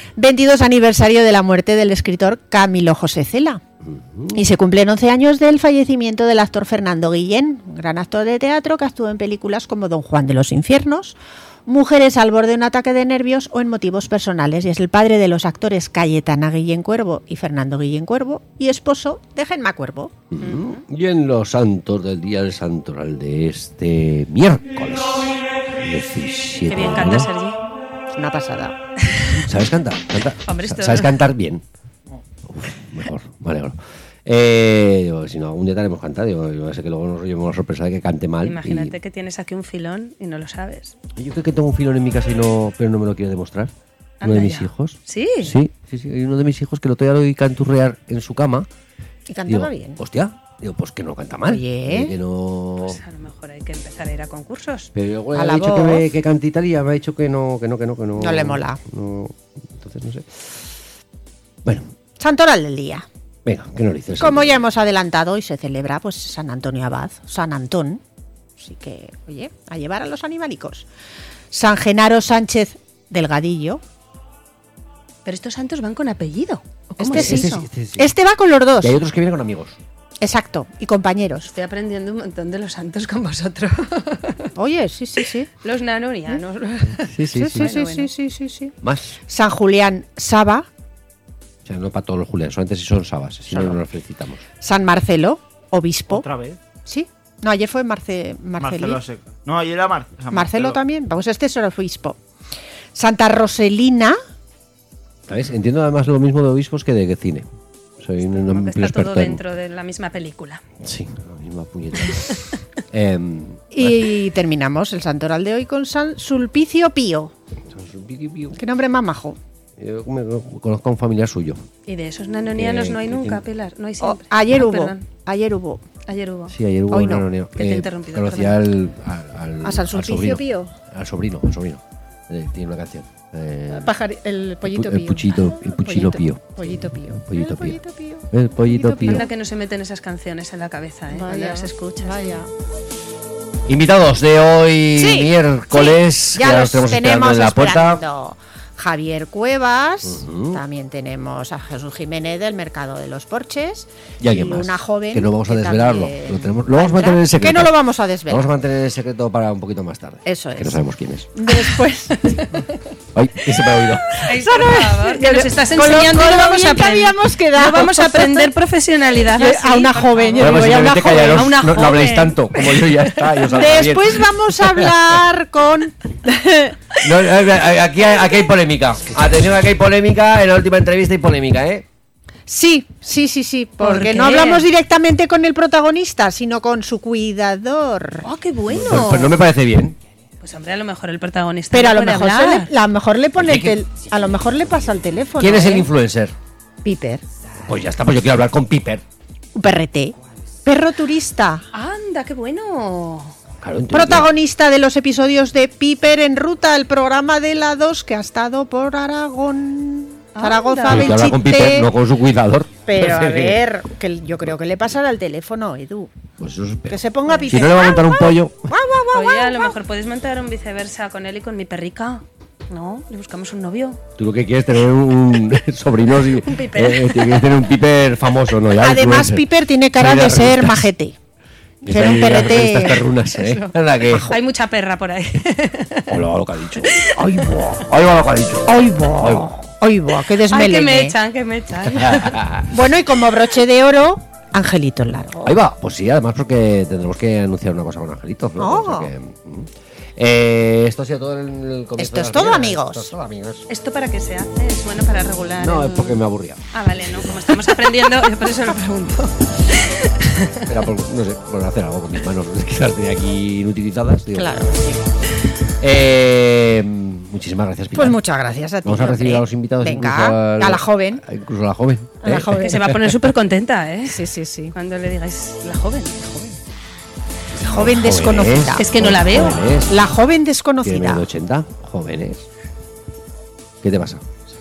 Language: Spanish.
22 aniversario de la muerte del escritor Camilo José Cela. Y se cumplen 11 años del fallecimiento del actor Fernando Guillén, un gran actor de teatro que actuó en películas como Don Juan de los Infiernos, Mujeres al borde de un ataque de nervios o en motivos personales. Y es el padre de los actores Cayetana Guillén Cuervo y Fernando Guillén Cuervo y esposo de Genma Cuervo. Y Mm, en los santos del día del santoral de este miércoles. 17. Qué bien canta Sergi. Es una pasada. ¿Sabes cantar? Canta- Hombre, esto- ¿Sabes cantar bien? Uf, mejor, me alegro. Eh, digo, si no, algún día tenemos que cantar. Digo, yo sé que luego nos llevamos la sorpresa de que cante mal. Imagínate que tienes aquí un filón y no lo sabes. y- Yo creo que tengo un filón en mi casa, y no, pero no me lo quiero demostrar. Uno Anda de mis ya. hijos. ¿Sí? Sí, sí, sí. Hay uno de mis hijos que el otro día lo oí canturrear en su cama. Y cantaba Digo, bien. Hostia. Digo, pues que no canta mal. Oye. Eh, Que no... Pues Oh. a lo mejor hay que empezar a ir a concursos. Pero yo A le la he dicho que, voz. me, que cante y tal y ya me ha dicho que no, que no, que no, que no. No le mola. No, entonces no sé. Bueno, Santoral del día. venga, ¿qué nos dices? Como ya hemos adelantado, hoy se celebra pues San Antonio Abad, San Antón. Así que, oye, a llevar a los animalicos. San Genaro Sánchez Delgadillo. Pero estos santos van con apellido. ¿O ¿Cómo Este es sí. eso? sí. Este va con los dos. Y hay otros que vienen con amigos. Exacto, y compañeros. Estoy aprendiendo un montón de los santos con vosotros. Oye, sí, sí, sí. los nanonianos. ¿Eh? Sí, Sí, sí, sí, Bueno, bueno. sí, sí, sí, sí. Más. San Julián Saba, O sea, no para todos los julianos, solamente si son sabas, si no, no los felicitamos. San Marcelo, obispo. Otra vez. Sí. No, ayer fue Marce, Marcelí. Marcelo Seca. No, ayer era Mar- o sea, Marcelo, también. Vamos, este es el obispo. Santa Roselina. ¿Sabes? Entiendo además lo mismo de obispos que de cine. Soy un, Como que amplio está todo experto en- dentro de la misma película. Sí, la misma puñeta. Em, Y terminamos el santoral de hoy con San Sulpicio Pío. Qué nombre más majo. Yo me- conozco a un familiar suyo. Y de esos nanonianos Que- no hay Eh, que nunca, tiene- Pilar. No hay O- siempre. Oh, ayer Ah, hubo, perdón. ayer hubo. Ayer hubo. Sí, ayer hubo Hoy una no, reunión. Eh, que te he interrumpido, Conocí al, perdón. al, al- ¿A San al Sulpicio sobrino, Pío? Al sobrino, al sobrino. Eh, tiene una canción. Eh, Pajari- el pollito el pío. puchito- el puchilo pío. Pollito pío. Pollito pío. El pollito pío. el pollito pío. Anda que no se meten esas canciones en la cabeza, ¿eh? Cuando las escuchas. Vaya. Invitados de hoy, Sí, miércoles. sí, que ya los los tenemos, tenemos esperando en la puerta. esperando. Javier Cuevas, también tenemos a Jesús Jiménez del Mercado de los Porches Y alguien más. una joven que no vamos a que desvelarlo. también Lo, tenemos, va lo vamos a entrar, mantener en secreto. Que no lo vamos a desvelar. Vamos a mantener en secreto para un poquito más tarde. Eso Que es. no sabemos quién es. Después, Ay, que se me ha oído. Ay, por favor, que nos estás Con lo- enseñando con y no lo vamos bien a que aprender. habíamos quedado. No vamos a aprender profesionalidad. Yo- así, a una por joven, yo favor. Bueno, digo, ya una simplemente joven, callaros, a una no, no habléis joven. tanto como yo ya está. y os habla bien. después vamos a hablar con No, no, no, aquí, hay- aquí hay polémica. Atención, aquí hay polémica. En la última entrevista hay polémica, ¿eh? Sí, sí, sí, sí, ¿Por porque qué? no hablamos directamente con el protagonista, sino con su cuidador. ¡Oh, qué Pues, bueno! pues no me parece bien. Pues hombre, a lo mejor el protagonista. Pero a no lo puede mejor, se hablar. le, a lo mejor le pone el Oye, tel- a lo mejor le pasa el teléfono. ¿Quién es el ¿eh? influencer? Piper, Pues ya está, pues yo quiero hablar con Piper. un PRT, perro turista, ¡Anda, qué bueno! Claro, entonces- protagonista de los episodios de Piper en ruta, el programa de la 2 que ha estado por Aragón, Anda. Zaragoza, Pero yo hablar con Piper, Belchite. no con su cuidador. Pero a ver, que yo creo que le pasará el teléfono, Edu. Pues eso espero. Que se ponga Piper. Si no le va a montar un pollo. Guau, guau, guau, Oye, a guau, lo guau. mejor podéis montar un viceversa con él y con mi perrica. ¿No? Le buscamos un novio. Tú lo que quieres es tener un sobrino. sí. Un Piper. Eh, tienes tener un Piper famoso, ¿no? Ya, pues, eh, Además, influencer. Piper tiene cara Mira, de ser revistas. majete. Piper, Ser un mira, Estas PRT. perrunas, ¿eh? Anda que. Hay mucha perra por ahí. Hola, lo que ha dicho. Ay, buah. Ay, buah, lo que ha dicho. Hoy Ay, va, va. hoy va, que Ay, que desmelene. me echan, que me echan. Bueno, y como broche de oro, Angelito el Largo. Ahí va, pues sí, además porque tendremos que anunciar una cosa con Angelito. ¿no? Oh. O sea que, mm. Eh, esto ha sido todo en el comienzo. Esto de es las todo, mañanas. amigos. Esto es todo, amigos. ¿Esto para qué se hace? ¿Es bueno para regular? No, el- es porque me aburría. Ah, vale, no. Como estamos aprendiendo, yo por eso lo pregunto. Era por, no sé, por hacer algo con mis manos, que las tenía aquí inutilizadas. digo. Claro. sí. Eh, muchísimas gracias, Pilar. Pues muchas gracias a ti. Vamos a recibir hombre. a los invitados. Venga, incluso a, al- la joven. Ah, a- Incluso a la joven. A la ¿eh? joven. Que se va a poner súper contenta, ¿eh? Sí, sí, sí. Cuando le digáis la joven. la joven. Joven desconocida. Es que no la veo. Jóvenes. La joven Tiene desconocida. menos de 80. Jóvenes. ¿Qué te pasa?